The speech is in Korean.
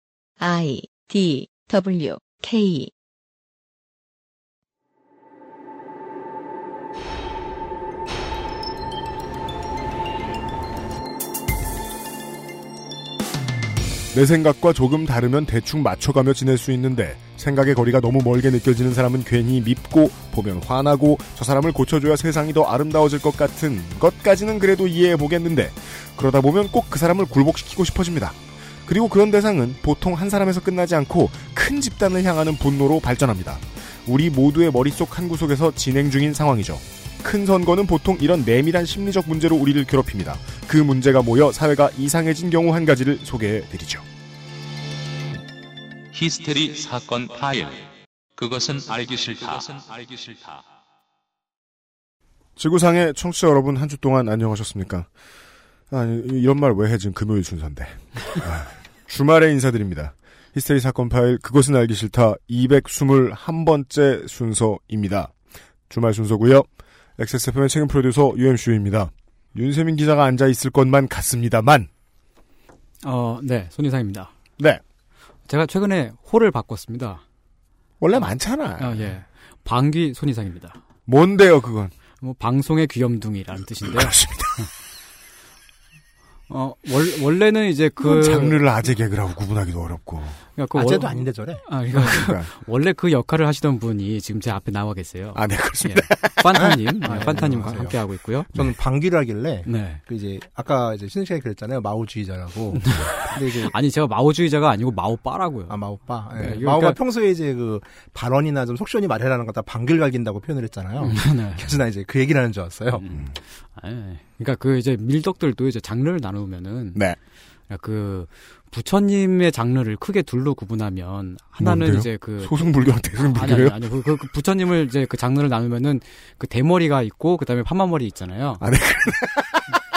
I D W K 내 생각과 조금 다르면 대충 맞춰가며 지낼 수 있는데 생각의 거리가 너무 멀게 느껴지는 사람은 괜히 밉고 보면 화나고 저 사람을 고쳐줘야 세상이 더 아름다워질 것 같은 것까지는 그래도 이해해 보겠는데 그러다 보면 꼭 그 사람을 굴복시키고 싶어집니다. 그리고 그런 대상은 보통 한 사람에서 끝나지 않고 큰 집단을 향하는 분노로 발전합니다. 우리 모두의 머릿속 한 구석에서 진행 중인 상황이죠. 큰 선거는 보통 이런 내밀한 심리적 문제로 우리를 괴롭힙니다. 그 문제가 모여 사회가 이상해진 경우 한 가지를 소개해 드리죠. 히스테리 사건 파일. 그것은 알기 싫다. 알기 싫다. 지구상의 청취자 여러분 한 주 동안 안녕하셨습니까? 아니 이런 말 왜 해 지금 금요일 순서인데 아, 주말에 인사드립니다. 히스테리 사건 파일 그것은 알기 싫다 221번째 순서입니다. 주말 순서고요. XSFM의 책임 프로듀서 UMCU입니다. 윤세민 기자가 앉아 있을 것만 같습니다만 어, 네, 손희상입니다. 네 제가 최근에 홀을 바꿨습니다. 원래 많잖아. 아, 예. 방귀 손희상입니다. 뭔데요 그건? 뭐, 방송의 귀염둥이라는 뜻인데요. 그렇습니다. 어, 월, 원래는 이제 그. 장르를 아재 개그라고 구분하기도 어렵고. 그러니까 그 아재도 월- 아닌데 저래. 아, 그러니까 그러니까. 원래 그 역할을 하시던 분이 지금 제 앞에 나와 계세요. 아, 네, 그렇습니다. 예. 판타님, 아, 네, 판타님과 안녕하세요. 함께하고 있고요. 저는 방귀를 하길래 네. 그 이제 아까 이제 신은 씨가 그랬잖아요 마오주의자라고. 근데 이제 아니, 제가 마오주의자가 아니고 마오빠라고요. 아 마오빠. 예. 네, 그러니까- 마오가 평소에 이제 그 발언이나 좀 속시원히 말해라는 거 다 방귀를 갈긴다고 표현을 했잖아요. 네. 그래서 나 이제 그 얘기를 하는 줄 알았어요. 아, 예. 그러니까 그 이제 밀덕들도 이제 장르를 나누면은 네. 그 부처님의 장르를 크게 둘로 구분하면 하나는 뭔데요? 이제 그 소승불교와 아니 아니 대승불교요? 아니 그, 그, 그 부처님을 이제 그 장르를 나누면은 그 대머리가 있고 그다음에 파마머리 있잖아요. 아, 네.